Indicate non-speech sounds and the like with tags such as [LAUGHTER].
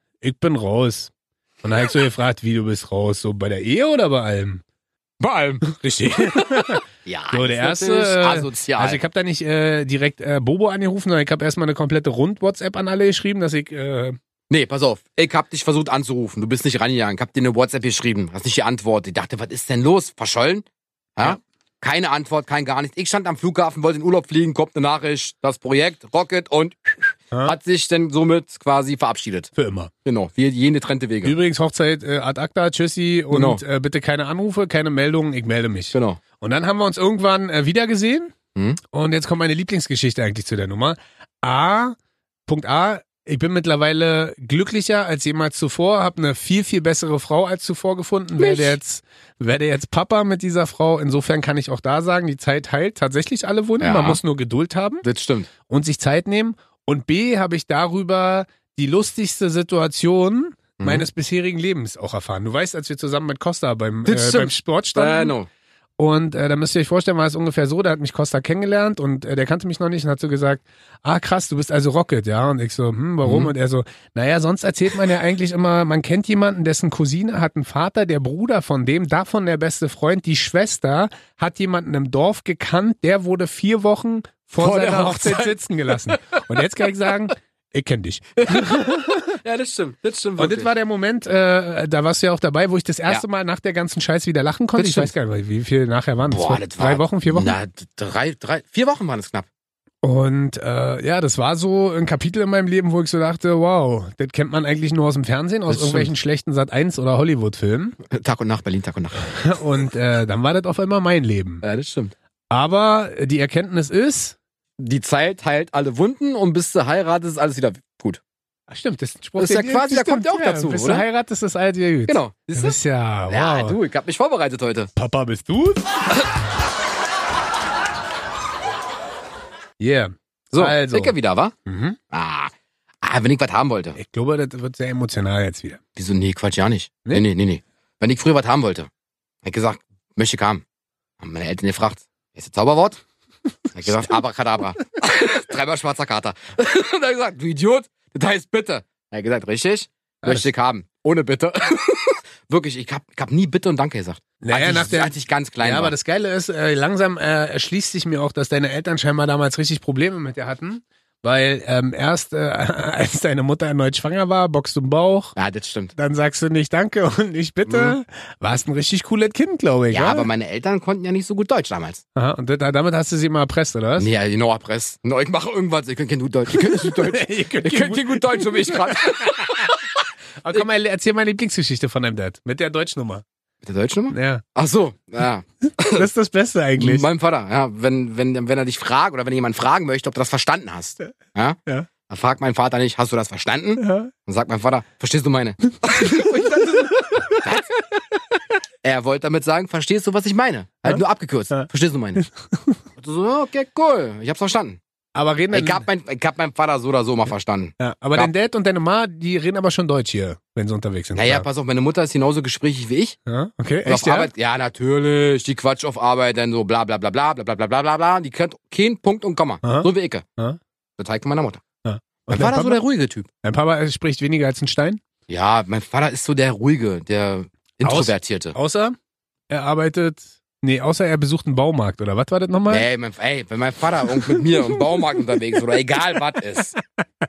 ich bin raus. Und dann habe ich so gefragt, wie du bist raus? So bei der Ehe oder bei allem? bei allem. Richtig. [LAUGHS] Ja, So, ist der erste, natürlich äh, asozial. Also ich habe da nicht äh, direkt äh, Bobo angerufen, sondern ich habe erstmal eine komplette Rund-WhatsApp an alle geschrieben, dass ich, äh, nee, pass auf. Ich hab dich versucht anzurufen. Du bist nicht rangegangen. Ich hab dir eine WhatsApp geschrieben. Hast nicht geantwortet. Ich dachte, was ist denn los? Verschollen? Ja? Ja. Keine Antwort, kein gar nichts. Ich stand am Flughafen, wollte in Urlaub fliegen, kommt eine Nachricht. Das Projekt Rocket und Ja. hat sich denn somit quasi verabschiedet. für immer. Genau. Wir jene trennte Wege. Übrigens Hochzeit äh, ad acta, tschüssi und Genau. äh, bitte keine Anrufe, keine Meldungen, ich melde mich. Genau. Und dann haben wir uns irgendwann äh, wieder gesehen. Mhm. Und jetzt kommt meine Lieblingsgeschichte eigentlich zu der Nummer. A, Punkt A, ich bin mittlerweile glücklicher als jemals zuvor, habe eine viel, viel bessere Frau als zuvor gefunden, werde Mich. jetzt, werde jetzt Papa mit dieser Frau. Insofern kann ich auch da sagen, die Zeit heilt tatsächlich alle Wunden. Ja. Man muss nur Geduld haben Das stimmt. und sich Zeit nehmen. Und B, habe ich darüber die lustigste Situation Mhm. meines bisherigen Lebens auch erfahren. Du weißt, als wir zusammen mit Costa beim, äh, Das stimmt. beim Sport standen, Genau. und äh, da müsst ihr euch vorstellen, war es ungefähr so, da hat mich Costa kennengelernt und äh, der kannte mich noch nicht und hat so gesagt, ah krass, du bist also Rocket, ja. Und ich so, hm, warum? Mhm. Und er so, naja, sonst erzählt man ja eigentlich immer, man kennt jemanden, dessen Cousine hat einen Vater, der Bruder von dem, davon der beste Freund, die Schwester hat jemanden im Dorf gekannt, der wurde vier Wochen vor, Vor der seiner Hochzeit. Hochzeit. sitzen gelassen. Und jetzt kann ich sagen, ich kenne dich. Ja, das stimmt. Das stimmt. Und das war der Moment, äh, da warst du ja auch dabei, wo ich das erste Ja. Mal nach der ganzen Scheiße wieder lachen konnte. Das ich weiß gar nicht, wie viel nachher waren. das Boah, war das war drei Wochen, vier Wochen. Na, d- drei, drei, vier Wochen waren es knapp. Und äh, ja, das war so ein Kapitel in meinem Leben, wo ich so dachte, wow, das kennt man eigentlich nur aus dem Fernsehen, aus Das irgendwelchen schlechten Sat 1 oder Hollywood-Filmen. [LAUGHS] Tag und Nacht, Berlin, Tag und Nacht. Und äh, dann war das auf einmal mein Leben. Ja, das stimmt. Aber äh, die Erkenntnis ist, Die Zeit heilt alle Wunden und bis du heiratest, ist alles wieder gut. ach stimmt, das ist ein Spruch. Das ist ja den- quasi- das da kommt ja auch ja, dazu, Bist oder? du heiratest, ist alles wieder gut. Genau. Du Siehst du? bist ja, wow. Ja, du, ich hab mich vorbereitet heute. Papa, bist du? [LAUGHS] yeah. So, Also. Ecke wieder, wa? Mhm. Ah. ah, wenn ich was haben wollte. Ich glaube, das wird sehr emotional jetzt wieder. Wieso? Nee, Quatsch, ja nicht. Nee? Nee, nee, nee, nee. Wenn ich früher was haben wollte, hab ich gesagt, möchte ich haben. Haben meine Eltern gefragt, ist das Zauberwort? Hab ich gesagt, [LAUGHS] Abracadabra. Dreimal schwarzer Kater. [LAUGHS] Und dann gesagt, du Idiot, das heißt bitte. Hab ich gesagt, richtig, möchte ich haben. Ohne bitte. [LAUGHS] Wirklich, ich hab, ich hab nie bitte und danke gesagt. als Naja, ich, nach der, als ich ganz klein ja, war. aber das Geile ist, äh, langsam äh, erschließt sich mir auch, dass deine Eltern scheinbar damals richtig Probleme mit dir hatten. Weil ähm, erst äh, [LAUGHS] als deine Mutter erneut schwanger war, boxt du im Bauch, ja, das stimmt. dann sagst du nicht Danke [LAUGHS] und nicht Bitte. Warst ein richtig cooles Kind, glaube ich. Mhm. Ja, wa? aber meine Eltern konnten ja nicht so gut Deutsch damals. Aha, und da- damit hast du sie mal erpresst, oder was? Nee, ja, genau, Press. No, ich mache irgendwas, ich kann kein gut Deutsch. Ich kann nicht Deutsch. [LAUGHS] Ihr [LAUGHS] könnt Ich hier kann gut- kein gut Deutsch, so wie ich gerade. Aber komm, mal, erzähl mal Lieblingsgeschichte von deinem Dad. Mit der Deutschnummer. Mit der Deutschnummer? Ja. Ach so, ja. Das ist das Beste eigentlich. Mein Vater, ja, wenn, wenn, wenn er dich fragt oder wenn jemand fragen möchte, ob du das verstanden hast, ja, Ja. dann fragt mein Vater nicht, hast du das verstanden? Ja. Dann sagt mein Vater, verstehst du meine? Und ich dachte [LAUGHS] so, was? er wollte damit sagen, verstehst du, was ich meine? Halt Ja. nur abgekürzt, Ja. verstehst du meine? Und so, ja, okay, cool, ich hab's verstanden. Aber reden Ich dann, hab, mein, ich hab meinen Vater so oder so mal verstanden. ja, aber Ja. dein Dad und deine Ma, die reden aber schon Deutsch hier, wenn sie unterwegs sind. Naja, klar. pass auf, meine Mutter ist genauso gesprächig wie ich. ja. Okay, Und echt, auf ja? Arbeit, ja, natürlich, die Quatsch auf Arbeit, dann so bla bla bla bla bla bla bla bla bla bla. Die kennt keinen Punkt und Komma. Aha. So wie Icke. Aha. So zeigt meiner Mutter. Und Mein Vater dein ist so Papa? der ruhige Typ. Dein Papa spricht weniger als ein Stein, Ja, mein Vater ist so der ruhige, der Introvertierte. außer er arbeitet, nee, außer er besucht einen Baumarkt, oder was war das nochmal? Ey, mein, ey, wenn mein Vater irgend mit mir im Baumarkt unterwegs ist oder egal was ist.